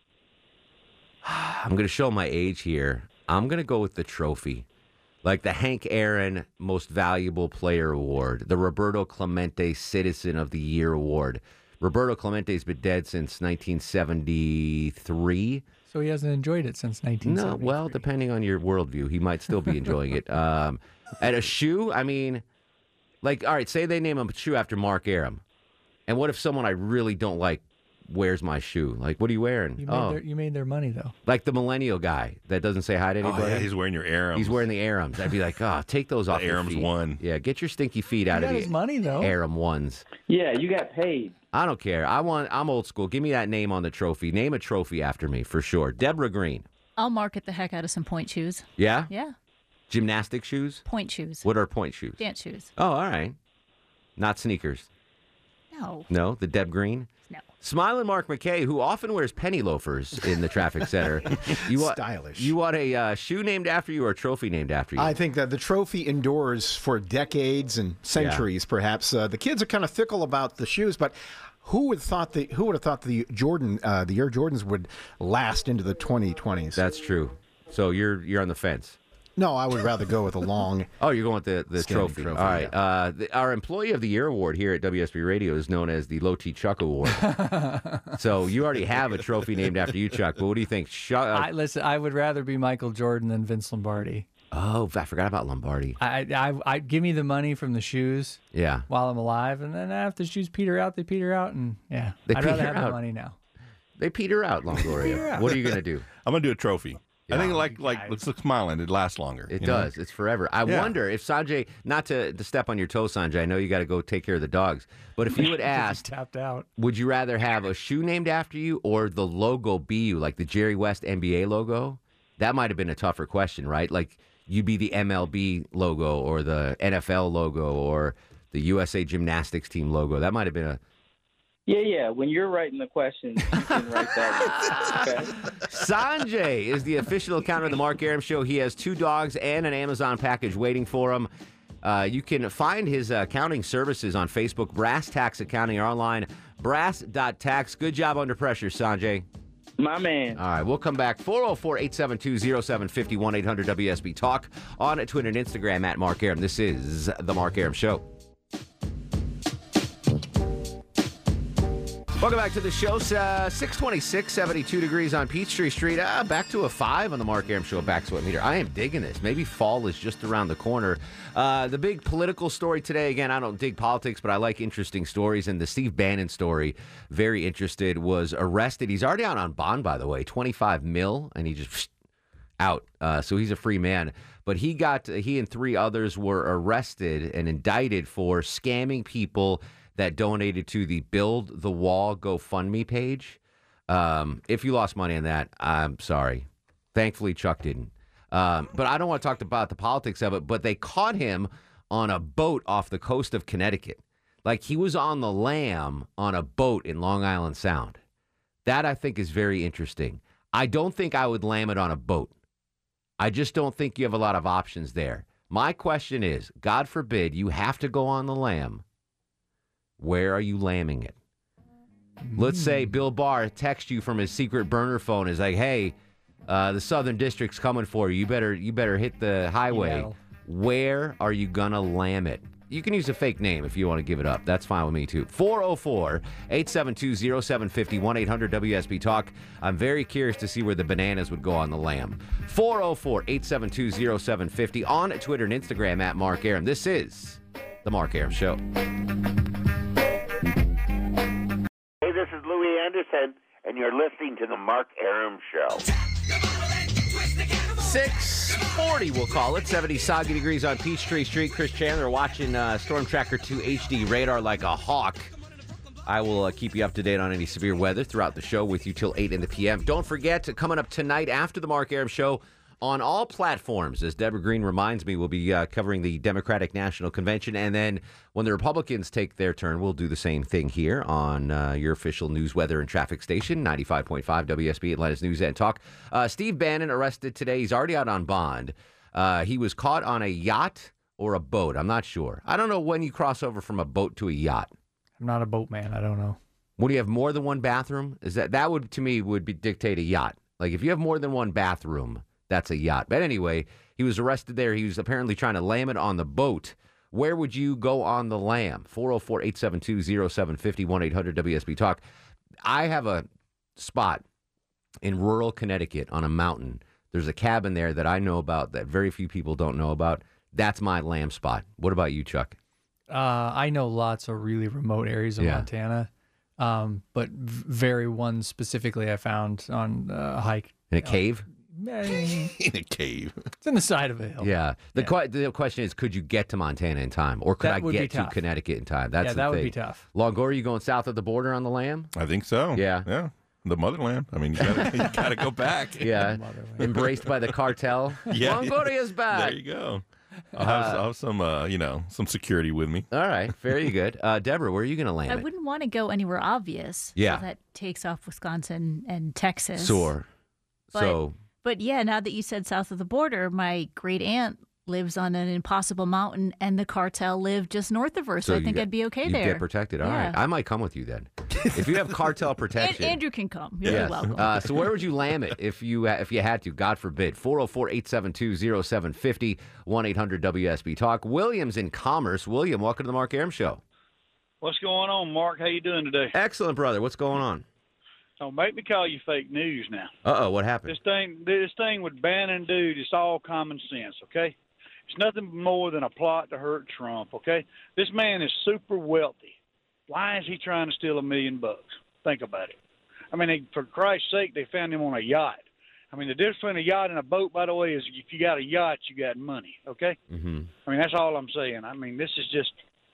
I'm gonna show my age here. I'm gonna go with the trophy, like the Hank Aaron Most Valuable Player Award, the Roberto Clemente Citizen of the Year Award. Roberto Clemente's been dead since 1973. So he hasn't enjoyed it since 1973. No, well, depending on your worldview, he might still be enjoying it. Um, at a shoe, I mean, like, all right, say they name a shoe after Mark Aram, and what if someone I really don't like wears my shoe? Like, what are you wearing? You made, oh, their, you made their money though. like the millennial guy that doesn't say hi to Oh, anybody. yeah, he's wearing your Arums. He's wearing the Arams. I'd be like, oh, take those off. your Arams feet." won. Yeah, get your stinky feet out He of got his the money though. Aram ones. Yeah, you got paid. I don't care. I want. I'm old school. Give me that name on the trophy. Name a trophy after me for sure. Deborah Green. I'll market the heck out of some point shoes. Yeah. Yeah, Gymnastic shoes. point shoes, What are point shoes? dance shoes. Oh, all right. Not sneakers. No, No, the Deb Green. no. Smiling Mark McKay, who often wears penny loafers in the traffic center. You want, Stylish. You want a uh, shoe named after you or a trophy named after you? I think that the trophy endures for decades and centuries, perhaps. Uh, the kids are kind of fickle about the shoes, but Who would thought the Who would have thought the Jordan uh, the Air Jordans would last into the 2020s? That's true. So you're you're on the fence. no, I would rather go with a long. Oh, you're going with the, the Standing trophy. trophy, All right. Uh, the, our Employee of the Year award here at WSB Radio is known as the Low T Chuck Award. so you already have a trophy named after you, Chuck. But what do you think? uh, Chuck, I listen. I would rather be Michael Jordan than Vince Lombardi. oh, I forgot about Lombardi. I, I, I give me the money from the shoes Yeah. while I'm alive, and then if the shoes peter out, they peter out, and yeah, They I'd rather peter have out. the money now. They peter out, Longoria. What are you going to do? I'm gonna do a trophy. I think like like let's look smiling. It lasts longer. It you know? does. It's forever. I Yeah. wonder if Sanjay, not to, to step on your toe, Sanjay, I know you got to go take care of the dogs, but if you had asked, Tapped out. would you rather have a shoe named after you or the logo be you, like the Jerry West NBA logo? That might have been a tougher question, right? Like you be the MLB logo or the NFL logo or the USA gymnastics team logo. That might have been a Yeah, yeah. When you're writing the questions, you can write that. one, Okay? Sanjay is the official account of the Mark Aram Show. He has two dogs and an Amazon package waiting for him. Uh, you can find his uh, accounting services on Facebook, Brass Tax Accounting, or online, brass.tax. Good job under pressure, Sanjay. My man. All right, we'll come back 404 872 0751 800 WSB Talk on Twitter and Instagram at Mark Aram. This is The Mark Aram Show. Welcome back to the show. It's, Uh, 626, 72 degrees on Peachtree Street. Ah, back to a five on the Mark Aram Show back sweat meter. I am digging this. Maybe fall is just around the corner. Uh, the big political story today, again, I don't dig politics, but I like interesting stories. And the Steve Bannon story, very interested, was arrested. He's already out on bond, by the way, 25 mil, and he just out. Uh, so he's a free man. But he got he and three others were arrested and indicted for scamming people that donated to the Build the Wall GoFundMe page. Um, if you lost money on that, I'm sorry. Thankfully, Chuck didn't. Um, but I don't want to talk about the politics of it. But they caught him on a boat off the coast of Connecticut. Like he was on the lam on a boat in Long Island Sound. That I think is very interesting. I don't think I would lam it on a boat. I just don't think you have a lot of options there. My question is God forbid you have to go on the lamb. Where are you lambing it? Let's say Bill Barr texts you from his secret burner phone is like, hey, uh, the Southern District's coming for you. You better you better hit the highway. Email. Where are you gonna lamb it? You can use a fake name if you want to give it up. That's fine with me too. 404 872 0751 800 WSB Talk. I'm very curious to see where the bananas would go on the lamb. 404 872 0750 on Twitter and Instagram at Mark Aram. This is The Mark Aram Show. Hey, this is Louis Anderson, and you're listening to the Mark Aram Show. 640, we'll call it. 70 soggy degrees on Peachtree Street. Chris Chandler watching uh, Storm Tracker 2 HD radar like a hawk. I will uh, keep you up to date on any severe weather throughout the show with you till 8 in the p.m. Don't forget, uh, coming up tonight after the Mark Aram Show on all platforms, as Deborah Green reminds me, we'll be uh, covering the Democratic National Convention. And then when the Republicans take their turn, we'll do the same thing here on uh, your official news, weather, and traffic station, 95.5 WSB, Atlanta's News and Talk. Uh, Steve Bannon arrested today. He's already out on bond. Uh, he was caught on a yacht or a boat. I'm not sure. I don't know when you cross over from a boat to a yacht. I'm not a boatman. I don't know. When you have more than one bathroom, is that that would to me would be dictate a yacht. Like if you have more than one bathroom, that's a yacht. But anyway, he was arrested there. He was apparently trying to lam it on the boat. Where would you go on the lam? 404-872-0750 1-800-WSB Talk. I have a spot in rural Connecticut on a mountain. There's a cabin there that I know about that very few people don't know about. That's my lamb spot. What about you, Chuck? Uh, I know lots of really remote areas of Yeah. Montana, um, but v- very one specifically I found on uh, a hike. In a cave? Eh, In a cave. It's in the side of a hill. Yeah. The, que- the question is, could you get to Montana in time, or could That I would be get to tough. Connecticut in time? That's Yeah, the that would be thing. tough. Longoria, you going south of the border on the lamb? I think so. Yeah. Yeah. The motherland. I mean, you gotta, you gotta go back. Yeah. Motherland. Embraced by the cartel. Yeah. Longoria's back. There you go. I'll have, I'll have some, uh, you know, some security with me. All right. Very good. Uh, Deborah, where are you going to land? I it? wouldn't want to go anywhere obvious. Yeah. So that takes off Wisconsin and Texas. Sore. But- so But yeah, now that you said south of the border, my great aunt lives on an impossible mountain, and the cartel live just north of her. So, I you think get- I'd be okay you there. Get protected. All right, Yeah. I might come with you then. If you have cartel And protection. Andrew can come. You're Yes. welcome. Uh, so where would you lam it if you uh, if you had to? God forbid. 404-872-0750, 1-800-WSB Talk. William's in Commerce. William, welcome to the Mark Aram Show. What's going on, Mark? How you doing today? Excellent, brother. What's going on? Don't make me call you fake news now. Uh-oh, what happened? This thing, this thing with Bannon, dude, it's all common sense. Okay, it's nothing more than a plot to hurt Trump. Okay, this man is super wealthy. Why is he trying to steal a million bucks? Think about it. I mean, they, for Christ's sake, they found him on a yacht. I mean, the difference between a yacht and a boat, by the way, is if you got a yacht, you got money. Okay, mm-hmm. I mean that's all I'm saying. I mean, this is just,